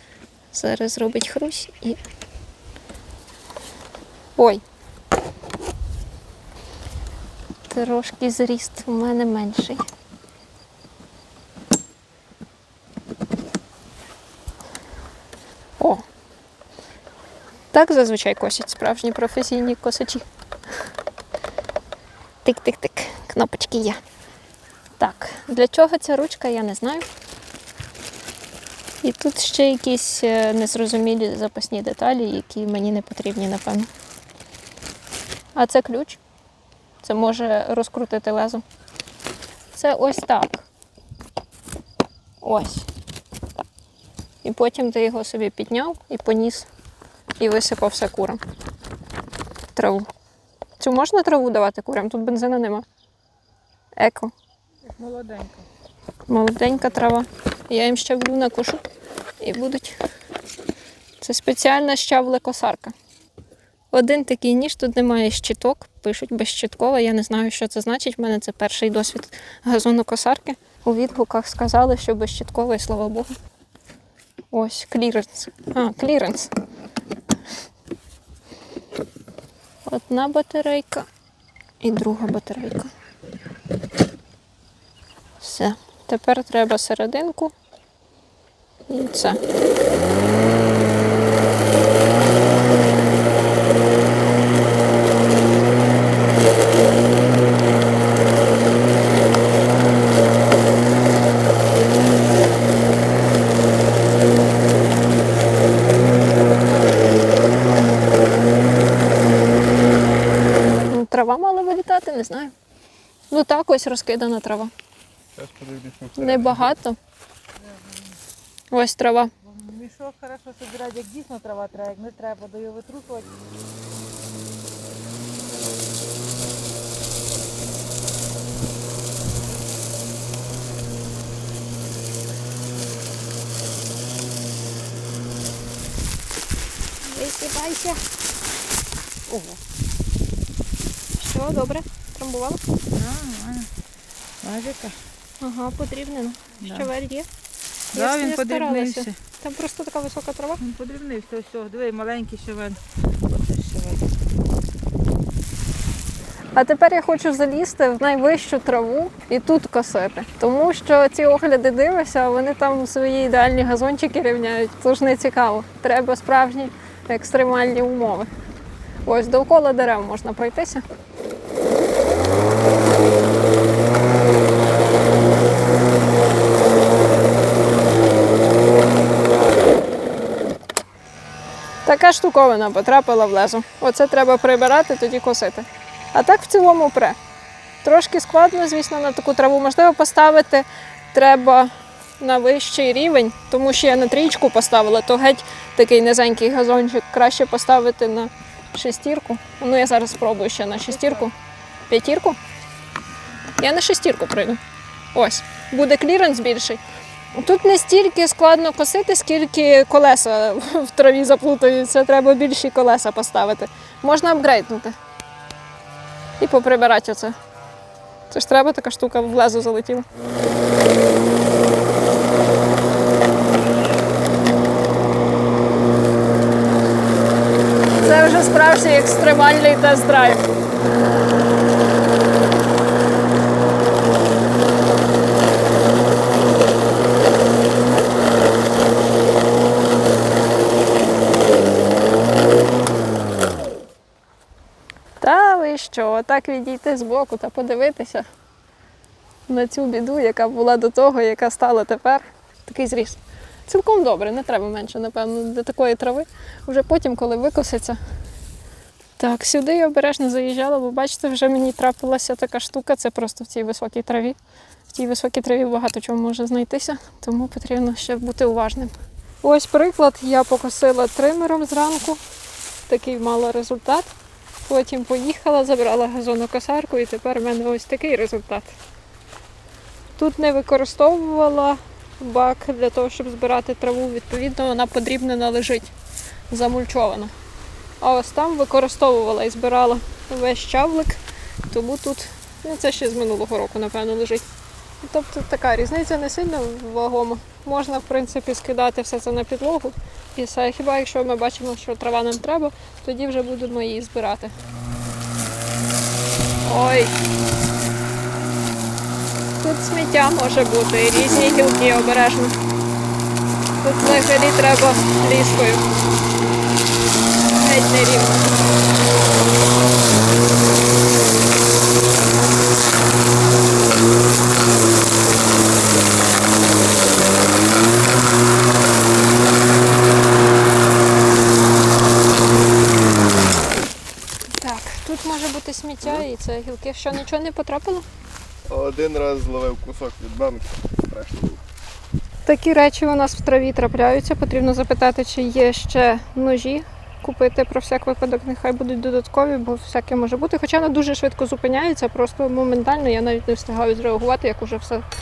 Зараз зробить хрусь і. Ой. Трошки зріст у мене менший. О! Так зазвичай косять справжні професійні косачі. Тик-тик-тик, кнопочки є. Так, для чого ця ручка, я не знаю. І тут ще якісь е, незрозумілі запасні деталі, які мені не потрібні, напевно. А це ключ. Це може розкрутити лезо. Це ось так. Ось. І потім ти його собі підняв і поніс, і висипав все курам. Траву. Цю можна траву давати курям? Тут бензину нема. Еко. Молоденька. Молоденька трава. Я їм щавлю накушу і будуть. Це спеціальна щавлекосарка. Один такий ніж, тут немає щиток, пишуть безщиткова. Я не знаю, що це значить. У мене це перший досвід газонокосарки. У відгуках сказали, що безщиткова, і слава Богу. Ось, кліренс. А, кліренс. Одна батарейка і друга батарейка. Все. Тепер треба серединку. І це. Ну, Трава мала вилітати, не знаю. Ну так ось розкидана трава. Зараз подивлюсь. Небагато. Ось трава. Мішок хорошо собирати, як дійсно трава треба, як не треба, до його витрусувати. Висипайся. Ого. Що, добре? Трамбувала? Нормально. Ага, подрібнено. Да. Щавель є. Да, він подрібнився. Там просто така висока трава. Він подрібнився, все, диви, маленький щавель. А тепер я хочу залізти в найвищу траву і тут косити. Тому що ці огляди дивишся, вони там свої ідеальні газончики рівняють. Тож не цікаво. Треба справжні екстремальні умови. Ось довкола дерев можна пройтися. Така штуковина потрапила в лезо. Оце треба прибирати, тоді косити. А так в цілому пре. Трошки складно, звісно, на таку траву. Можливо, поставити треба на вищий рівень, тому що я на трічку поставила, то геть такий низенький газончик. Краще поставити на шестірку. Ну, я зараз спробую ще на шестірку. П'ятірку. Я на шестірку прийду. Ось. Буде кліренс більший. Тут не стільки складно косити, скільки колеса в траві заплутаються. Треба більші колеса поставити. Можна апгрейднути. І поприбирати оце. Це ж треба така штука в лезо залетіла. Це вже справжній екстремальний тест-драйв. Та ви що, так відійти збоку та подивитися на цю біду, яка була до того, яка стала тепер. Такий зріс. цілком добре, не треба менше, напевно, для такої трави. Вже потім, коли викоситься. Так, сюди я обережно заїжджала, бо бачите, вже мені трапилася така штука, це просто в цій високій траві. В цій високій траві багато чого може знайтися, тому потрібно ще бути уважним. Ось приклад, я покосила тримером зранку, такий мала результат. Потім поїхала, забрала газонокосарку і тепер в мене ось такий результат. Тут не використовувала бак для того, щоб збирати траву, відповідно, вона подрібнена лежить, замульчована. А ось там використовувала і збирала весь чавлик, тому тут ну, це ще з минулого року, напевно, лежить. Тобто така різниця не сильно вагома. Можна, в принципі, скидати все це на підлогу. І все. Хіба якщо ми бачимо, що трава нам треба, тоді вже будемо її збирати. Ой. Тут сміття може бути, і різні гілки обережно. Тут взагалі треба ліскою. Геть не рівно. Гілки. Що нічого не потрапило? Один раз зловив кусок від банки, страшно було. Такі речі у нас в траві трапляються. Потрібно запитати, чи є ще ножі. Купити про всяк випадок, нехай будуть додаткові, бо всяке може бути. Хоча вона дуже швидко зупиняється, просто моментально я навіть не встигаю зреагувати, як уже все